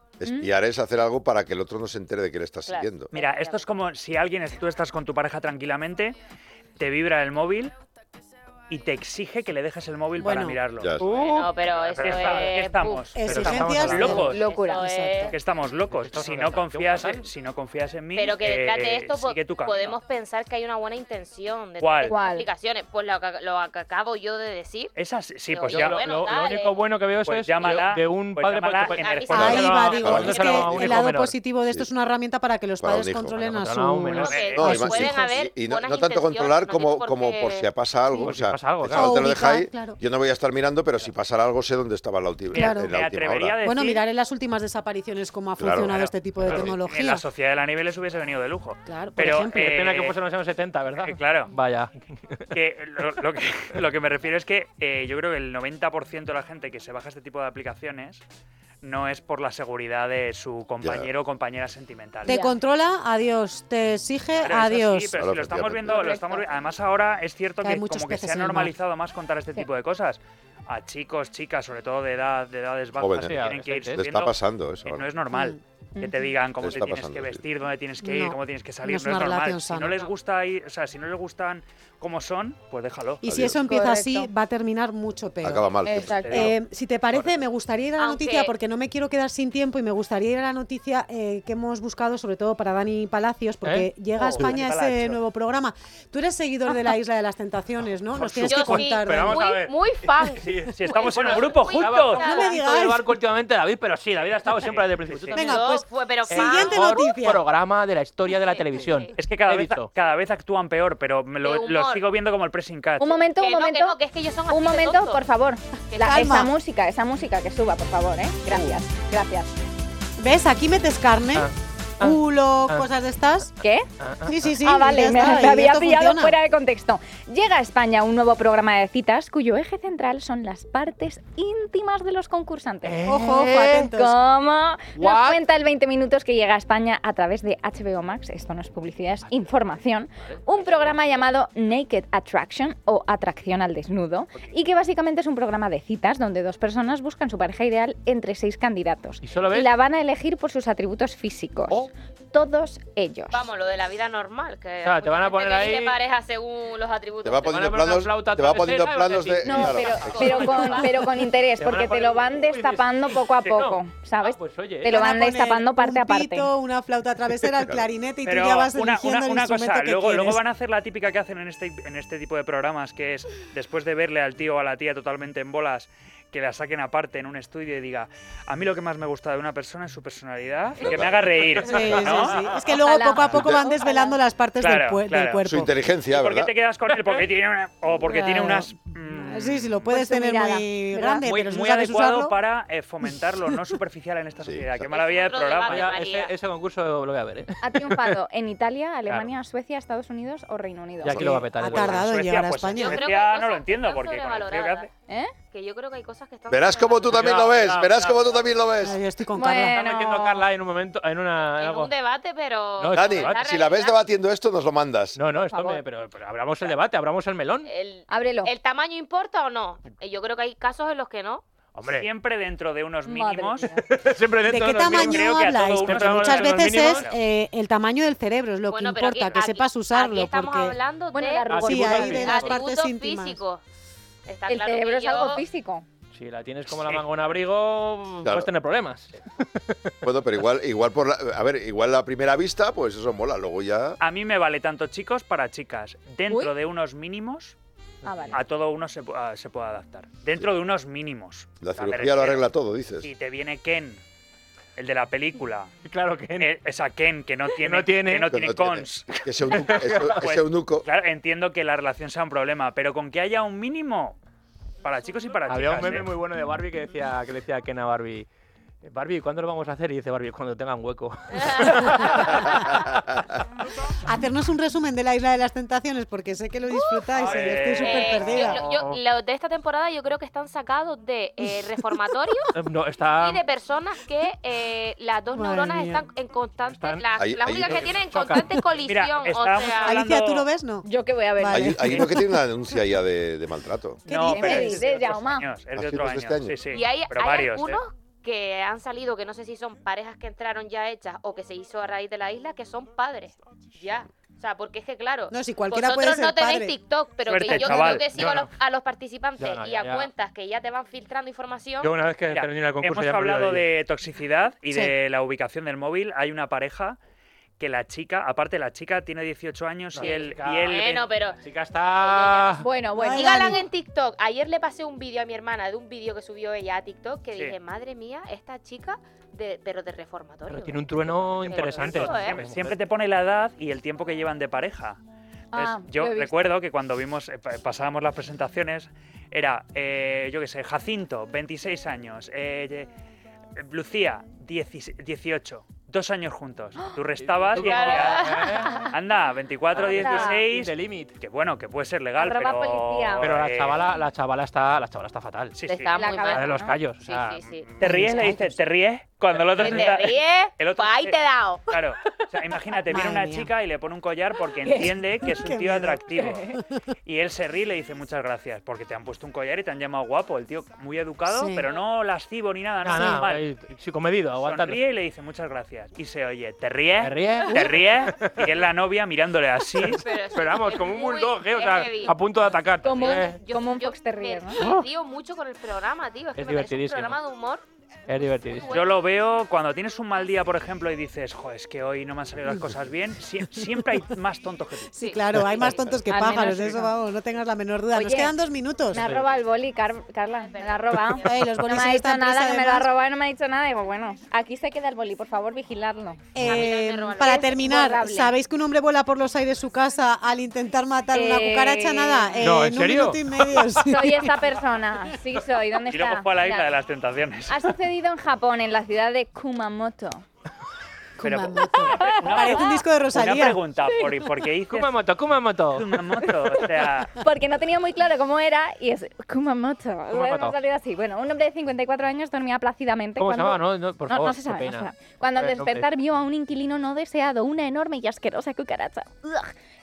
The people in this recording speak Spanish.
Espiar es hacer algo para que el otro no se entere de que le estás Claro. siguiendo. Mira, esto es como si alguien, tú estás con tu pareja tranquilamente, te vibra el móvil y te exige que le dejes el móvil para Bueno. mirarlo. Ya. No, pero eso ¿Qué está- qué es. estamos? Uf, Pero Exigencias estamos hablando- de- locos. Locura. Eso es. Que estamos locos. Esto es Si una no relación confías, fatal. si no confías en mí, Pero que detrás de eh, esto po- sigue tu camino. podemos pensar que hay una buena intención de ¿Cuál? todas ¿Cuál? estas aplicaciones. Pues lo que, lo que acabo yo de decir. Esas, sí, Yo- pues yo ya. lo, bueno, lo- lo dale. único bueno que veo eso Pues es llámala, de un pues padre llámala porque- en el- cuando Ahí se lo- va, digo. cuando se Es lo que haga a un el hijo lado menor. positivo de esto es una herramienta para que los Para un padres hijo, controlen para a controlar a un su... menor. que No, a y sus más- pueden hijos. haber Y no, buenas no tanto intenciones, controlar no como, digo como porque- por si pasa algo. Por o si sea, pasa algo, el claro. chaval te lo O deja ahí, ubicar, claro. yo no voy a estar mirando, pero si pasa algo sé dónde estaba la, ulti- Claro. en Me la última atrevería a hora. decir Bueno, mirar en las últimas desapariciones cómo ha Claro, funcionado claro, este tipo de claro. en la tecnología. sociedad de la nieve les hubiese venido de lujo. Claro, por pero, ejemplo. Qué pena que eh, fuese en los años 70, ¿verdad? eh, claro. Vaya. que lo, lo que, lo que me refiero es que eh, yo creo que el 90% de la gente que se baja este tipo de aplicaciones no es por la seguridad de su compañero o compañera sentimental. Te controla, adiós. Te exige, Pero eso adiós. Sí, pero Claro, si lo estamos efectivamente. viendo, lo estamos vi- además ahora es cierto Que que, hay muchos como que peces se ha en el mar. normalizado más contar este Sí. tipo de cosas a chicos, chicas, sobre todo de edad, de edades bajas, Jóvenes. que Sí, tienen que ir adolescentes. Le está subiendo. pasando eso. Eh, No ahora. es normal que te digan cómo Le te está tienes que pasando, sí. vestir, dónde tienes que ir, Mm. No, cómo tienes que no salir, es no es, una relación normal. Si sana. no les gusta ir- o sea, si no les gustan como son, pues déjalo. Y si Adiós. eso empieza así, Correcto. va a terminar mucho peor. Acaba mal. Exacto. Eh, si te parece, me gustaría ir a la Aunque- noticia porque no me quiero quedar sin tiempo y me gustaría ir a la noticia eh, que hemos buscado, sobre todo para Dani Palacios, porque ¿Eh? llega a Oh, España Dani ese Palacios. nuevo programa. Tú eres seguidor de la Isla de las Tentaciones, ¿no? Nos tienes Yo que sí, contar. Dani. vamos a muy, ver. muy fan. Si estamos en un Bueno, grupo muy juntos. fan. No me Tanto digas. de barco últimamente David, pero sí, David ha estado siempre desde el principio. Tú sí. también Venga, Yo pues, fue, pero el fan. siguiente mejor noticia. programa de la historia de la Sí, televisión. sí, sí. Es que cada He vez, visto. cada vez actúan peor, pero me lo, De lo humor. sigo viendo como el pressing catch. Un momento, un Que no, que momento. no, que es que ellos son así Un de momento, tontos. por favor. Que La- calma. esa música, esa música que suba, por favor, ¿eh? Gracias, gracias. ¿Ves? Aquí metes carne. Ah. culo, ah. cosas de estas. ¿Qué? Sí, sí, sí. ah, y ya vale, me, está, me y había esto pillado funciona. fuera de contexto. Llega a España un nuevo programa de citas cuyo eje central son las partes íntimas de los concursantes. Ojo, ojo, Eh, atentos. ¿Cómo? Nos What? cuenta el 20 minutos que llega a España a través de HBO Max, esto no es publicidad, es información, un programa llamado Naked Attraction o Atracción al Desnudo, y que básicamente es un programa de citas donde dos personas buscan su pareja ideal entre seis candidatos. ¿Y solo ves? la van a elegir por sus atributos físicos. Oh. Todos ellos. Vamos, lo de la vida normal. Que Claro, te van a mucha gente poner que ahí- elige pareja según los atributos. Te va de- poniendo van a poner una planos, flauta te va toda poniendo escena, planos o sea, de. sí. No, claro. pero, pero, con, pero con interés, Te van a porque te poner lo un- van uy, dices, destapando poco a que no. poco, ¿sabes? Ah, pues oye, te lo Van a van poner destapando parte un a parte. pito, una flauta travesera, el clarinete y Pero tú ya vas una, eligiendo una- el una instrumento cosa, que luego, quieres. luego van a hacer la típica que hacen en este, en este tipo de programas, que es después de verle al tío o a la tía totalmente en bolas, que la saquen aparte en un estudio y diga, a mí lo que más me gusta de una persona es su personalidad, que me haga reír. Sí, sí, ¿no? sí. Es que luego Ojalá. poco a poco van Ojalá. desvelando las partes Claro, del, pue- del claro. Su cuerpo. inteligencia, ¿Por qué ¿verdad? te quedas con él? Porque tiene una- o porque tiene Claro. Ah, unas... mm, Sí, sí, lo puedes Pues tu tener mirada, muy ¿verdad? grande, muy, pero si muy no sabes adecuado usarlo, para eh, fomentar lo no superficial en esta Sí, sociedad. Qué exacto. maravilla de Es otro programa. debate. Ya, María. ese, ese concurso lo voy a ver, ¿eh? Ha triunfado en Italia, Alemania, Suecia, Estados Unidos o Reino Unido. Ya aquí lo va a petar. ha el güey. tardado en Suecia, llegar a pues, España. Yo creo que Suecia hay no lo cosas entiendo tan porque con el frío que hace... sobrevaloradas. ¿Eh? Que yo creo que hay cosas que están. Verás cómo tú también Ya, lo ves, ya, verás ya. cómo tú también lo ves. Ay, yo estoy con Bueno. Carla. Está metiendo a Carla en un momento, en una... en En algo. un debate, pero. No, es Dani, la si la ves realidad, debatiendo esto, nos lo mandas. No, no, esto favor. me, pero, pero abramos el debate, abramos el melón. El, Ábrelo. ¿El tamaño importa o no? Eh, Yo creo que hay casos en los que no. Hombre, Siempre dentro de unos Madre mínimos. mía. siempre ¿De dentro qué los mismos. tamaño creo que a todo habláis? uno Porque se habla muchas de los veces es mínimos. eh, el tamaño del cerebro es lo bueno, que pero aquí- importa, que aquí- sepas Aquí usarlo. estamos porque hablando Bueno, de la Ah, arruga. Ah, Sí, ahí de las atributos partes íntimas. físicos. Está El claro que cerebro es yo- algo físico. Si la tienes como la manga un abrigo, Claro. puedes tener problemas. Bueno, pero igual, igual por la, a ver, igual la primera vista, pues eso mola. Luego ya. A mí me vale tanto chicos para chicas. Dentro de unos mínimos, Ah, vale. a todo uno se, pu- a- se puede adaptar. Dentro de unos mínimos. La O sea, me cirugía lo refiero, arregla todo, dices. Si te viene Ken, el de la película, Claro que no. eh, esa Ken que no tiene, no tiene. que no Que tiene no tiene. cons. Que ese eunuco. ese- Pues, ese eunuco- Claro, entiendo que la relación sea un problema, pero con que haya un mínimo para chicos y para Había un chicas. meme ¿eh? muy bueno de Barbie que decía que le decía a Ken a Barbie, Barbie, ¿cuándo lo vamos a hacer? Y dice Barbie, cuando tengan hueco. hacernos un resumen de la Isla de las Tentaciones, porque sé que lo disfrutáis y yo estoy Eh, súper Eh, perdida. yo- yo- los de esta temporada yo creo que están sacados de eh, reformatorios Eh, no, está... y de personas que eh, las dos Madre neuronas mía. están en constante, Están- las, Ahí- las ahí únicas no- que tienen en chocan. constante colisión. o estábamos sea, hablando- Alicia, ¿tú lo ves? No. Yo que voy a ver. Vale. Hay, hay uno que tiene una denuncia ya de, de maltrato. ¿Qué no, dices? pero es ¿Qué de dices, otros Jaume? años, es ¿Ah, de sí, otro pues de año. este año? Sí, sí, Y hay, pero hay varios, ¿eh? algunos que han salido, que no sé si son parejas que entraron ya hechas o que se hizo a raíz de la isla, que son padres. Ya. O sea, porque es que claro, No, si cualquiera vosotros puede ser no tenéis padre. TikTok, pero Suerte, que yo chaval. creo que sigo Yo a, los, no. a los participantes Yo no, y ya, a ya. cuentas que ya te van filtrando información. Yo una vez que Mira, terminé el concurso Hemos ya me olvidé hablado de ello. de toxicidad y Sí. de la ubicación del móvil. Hay una pareja que la chica, aparte la chica tiene 18 años y La él... chica. Y él bueno, pero La chica está... Bueno, bueno. Ay, sígalan Dani. en TikTok. Ayer le pasé un vídeo a mi hermana de un vídeo que subió ella a TikTok que Sí. dije, madre mía, esta chica, de, pero de reformatorio. Pero tiene un trueno Pero interesante. eso, ¿eh? siempre, Pues siempre te pone la edad y el tiempo que llevan de pareja. Entonces, Ah, lo yo he visto. recuerdo que cuando vimos, eh, pa- pasábamos las presentaciones, era, eh, yo qué sé, Jacinto, 26 años, eh, eh, Lucía, 10 18, dos años juntos. ¡Ah! Tú restabas y decías, "Ah, Claro. anda, 24, Anda. 16, The limit. que bueno, que puede ser legal, Arroba pero... policía. Pero la eh, chavala, la chavala está, la chavala está fatal. sí, sí. Está La muy cabeza, La de mal. los ¿no? callos. o Sí, sea, sí, mm. sí. Te ríes, le dices, te ríes, cuando el otro Que se te está- ríes, el otro- pues ahí te he dado. Claro, o sea, imagínate, viene Madre una mía. chica y le pone un collar porque entiende que es Qué un tío miedo. atractivo. Y él se ríe y le dice muchas gracias porque te han puesto un collar y te han llamado guapo. El tío muy educado, Sí. pero no lascivo ni nada, no, nada, nada, normal. ahí, psicomedido, aguantando. uh, Sonríe y le dice muchas gracias. Y se oye, ¿te ríes? ¿Te ríes? ¿Te ríes? Y es la novia mirándole así. Pero, Pero vamos, como un muy bulldog, ¿eh? O sea, heavy. a punto de atacar. Como un- Eh, Yo- como un yo fox terrier, me ¿no? río mucho con el programa, tío. Es, que Es me parece un divertidísimo. programa de humor. Es divertidísimo. Yo lo veo cuando tienes un mal día, por ejemplo, y dices, jo, es que hoy no me han salido las cosas bien, sie- siempre hay más tontos que tú. Sí, claro, hay más tontos que Al menos pájaros, que eso no. vamos, no tengas la menor duda. Nos Oye, quedan dos minutos. Me ha robado el boli, Car- Carla. Me lo ha robado. Ey, los no bolis me en ha esta dicho nada, empresa, que me lo ha además. robado y no me ha dicho nada. Digo, bueno, aquí se queda el boli, por favor, vigilarlo. Eh, me roban los para pies. terminar, Borrable. ¿sabéis que un hombre vuela por los aires de su casa al intentar matar una Eh, cucaracha? Nada, eh, No, ¿en un serio? minuto y medio. sí. Soy esta persona. Sí, soy. ¿Dónde Y está? luego fue a la isla Ah, Mira. de las tentaciones. Ha sucedido en Japón, en la ciudad de Kumamoto. Pero- Kumamoto. Una- Parece un disco de Una Rosalía. pregunta, por, ¿por qué dices Kumamoto, Kumamoto. Kumamoto? O sea, Porque no tenía muy claro cómo era y es Kumamoto. Kumamoto. No salido así. Bueno, un hombre de 54 años dormía plácidamente ¿Cómo se cuando... llamaba? No, no, por No, favor, no se sabe, qué no se pena. sabe. Cuando al Eh, no, despertar vio a un inquilino no deseado, una enorme y asquerosa cucaracha. Ugh.